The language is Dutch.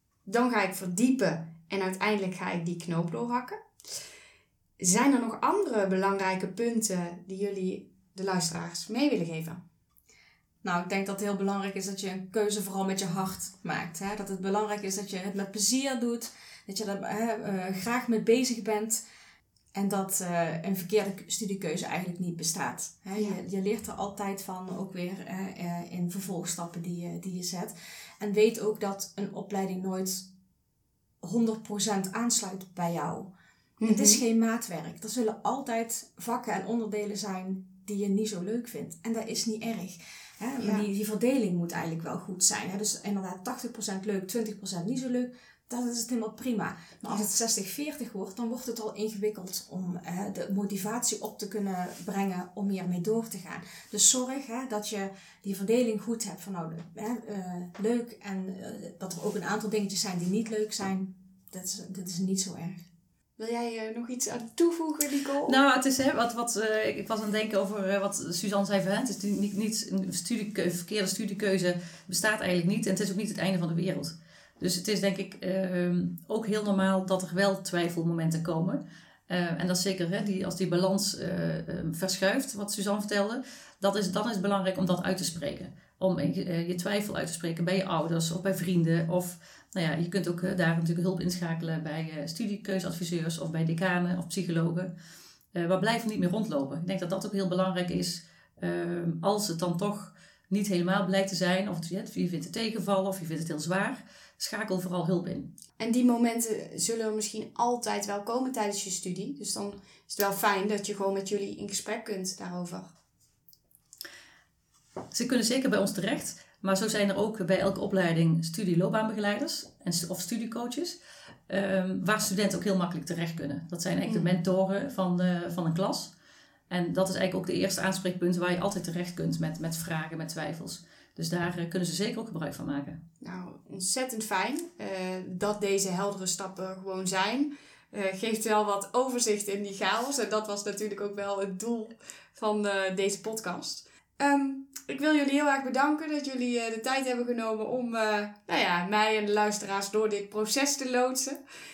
Dan ga ik verdiepen en uiteindelijk ga ik die knoop doorhakken. Zijn er nog andere belangrijke punten die jullie de luisteraars mee willen geven? Nou, ik denk dat het heel belangrijk is dat je een keuze vooral met je hart maakt. Hè? Dat het belangrijk is dat je het met plezier doet. Dat je er uh, graag mee bezig bent. En dat uh, een verkeerde studiekeuze eigenlijk niet bestaat. Je, je, leert er altijd van, ook weer uh, in vervolgstappen die je, die je zet. En weet ook dat een opleiding nooit 100% aansluit bij jou. Het is mhm. geen maatwerk. Er zullen altijd vakken en onderdelen zijn die je niet zo leuk vindt. En dat is niet erg. Hè? Die, die verdeling moet eigenlijk wel goed zijn. Dus inderdaad 80% leuk, 20% niet zo leuk dan is het helemaal prima. Maar als het 60-40 wordt, dan wordt het al ingewikkeld om de motivatie op te kunnen brengen om hiermee door te gaan. Dus zorg hè, dat je die verdeling goed hebt van nou, hè, uh, leuk en uh, dat er ook een aantal dingetjes zijn die niet leuk zijn. Dat is, dat is niet zo erg. Wil jij uh, nog iets aan toevoegen, Nicole? Nou, het is hè, wat, wat ik was aan het denken over wat Suzanne zei van het is niet, niet een studiekeuze, verkeerde studiekeuze bestaat eigenlijk niet en het is ook niet het einde van de wereld. Dus het is denk ik ehm, ook heel normaal dat er wel twijfelmomenten komen. Uh, en dat zeker hè, die, als die balans uh, verschuift, wat Suzanne vertelde, dat is, dan is het belangrijk om dat uit te spreken. Om je, je twijfel uit te spreken bij je ouders of bij vrienden. Of nou ja, je kunt ook daar natuurlijk hulp inschakelen bij studiekeuzeadviseurs of bij decanen of psychologen. waar blijven niet meer rondlopen. Ik denk dat dat ook heel belangrijk is. Ehm, als het dan toch niet helemaal blijkt te zijn, of je vindt het tegenvallen of je vindt het heel zwaar schakel vooral hulp in. En die momenten zullen misschien altijd wel komen tijdens je studie. Dus dan is het wel fijn dat je gewoon met jullie in gesprek kunt daarover. Ze kunnen zeker bij ons terecht. Maar zo zijn er ook bij elke opleiding studieloopbaanbegeleiders en, of studiecoaches. Um, waar studenten ook heel makkelijk terecht kunnen. Dat zijn eigenlijk de mm. mentoren van, de, van een klas. En dat is eigenlijk ook de eerste aanspreekpunt waar je altijd terecht kunt met, met vragen, met twijfels. Dus daar eh, kunnen ze zeker ook gebruik van maken. Nou, ontzettend fijn uh, dat deze heldere stappen gewoon zijn. Uh, geeft wel wat overzicht in die chaos. En dat was natuurlijk ook wel het doel van deze podcast. Um, ik wil jullie heel erg bedanken dat jullie de tijd hebben genomen om nou ja, mij en de luisteraars door dit proces te loodsen.